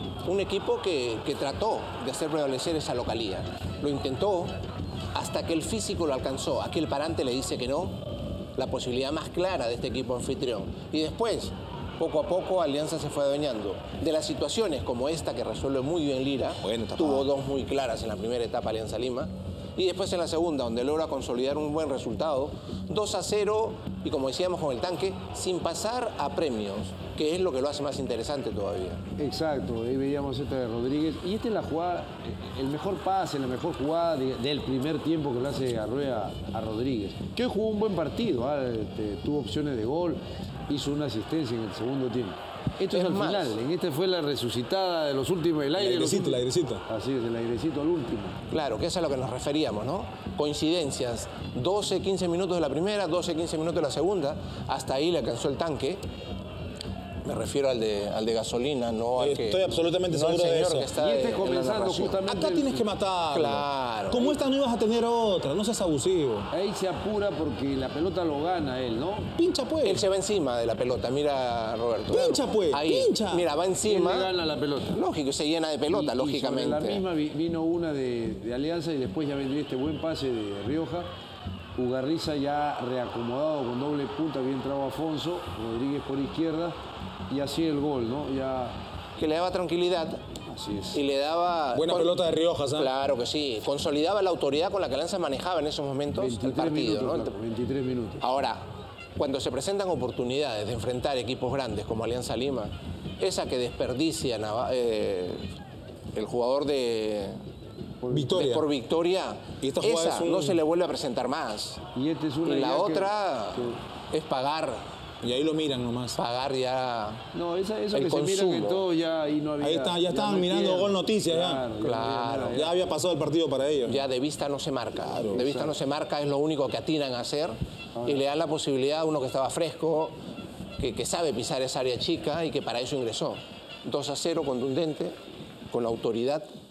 Un equipo que, que trató de hacer prevalecer esa localía. Lo intentó hasta que el físico lo alcanzó. Aquí el parante le dice que no. La posibilidad más clara de este equipo anfitrión. Y después, poco a poco, Alianza se fue adueñando de las situaciones como esta que resuelve muy bien Lira. Bueno. Tuvo dos muy claras en la primera etapa Alianza Lima. Y después en la segunda, donde logra consolidar un buen resultado, 2 a 0, y como decíamos con el tanque, sin pasar a premios, que es lo que lo hace más interesante todavía. Exacto, ahí veíamos esta de Rodríguez. Y esta es la jugada, el mejor pase, la mejor jugada de- del primer tiempo que lo hace Arruea a Rodríguez. Que hoy jugó un buen partido, ah, este, tuvo opciones de gol, hizo una asistencia en el segundo tiempo. Esto es, Es al más. final, en este fue la resucitada de los últimos, el El aire. los airecito, el airecito. Así es, el airecito al último. Claro, que es a lo que nos referíamos, ¿no? Coincidencias, 12, 15 minutos de la primera, 12, 15 minutos de la segunda, hasta ahí le alcanzó el tanque. Me refiero al de, al de gasolina, no al que... Estoy absolutamente no al seguro de señor eso. que está Y este de- comenzando justamente- Acá tienes que matarlo. Claro. Como esta no ibas a tener otra, no seas abusivo. Ahí se apura porque la pelota lo gana él, ¿no? Pincha pues. Él se va encima de la pelota, mira Roberto. Pincha, pues, Ahí, pincha. Mira, va ¿Quién encima. le gana la pelota? Lógico, se llena de pelota, Y- y sobre lógicamente. la misma vi- vino una de, de Alianza y después ya vendría este buen pase de Rioja. Ugarriza ya reacomodado con doble punta, había entrado Afonso, Rodríguez por izquierda y así el gol, ¿no? Ya, Que le daba tranquilidad así es. y le daba... Buena con- pelota de Rioja, ¿sabes? Claro que sí. Consolidaba la autoridad con la que Lanza manejaba en esos momentos el 23 partido. minutos, ¿no? Flaco, 23 minutos. Ahora, cuando se presentan oportunidades de enfrentar equipos grandes como Alianza Lima, esa que desperdicia eh, el jugador de, Victoria. de por Victoria, Y esta esa es un- no se le vuelve a presentar más. Y este es una Y la otra que- es pagar, Y ahí lo miran nomás. pagar ya... no, esa, eso el que se miran en consumo. todo ya ahí no había. Ahí está, ya estaban no mirando. Gol Noticias, ya. Claro, Ya había pasado el partido para ellos. Ya de vista no se marca. de vista no se marca, es lo único que atinan a hacer. Y le dan la posibilidad a uno que estaba fresco, que, que sabe pisar esa área chica y que para eso ingresó. 2 a 0, contundente, con la autoridad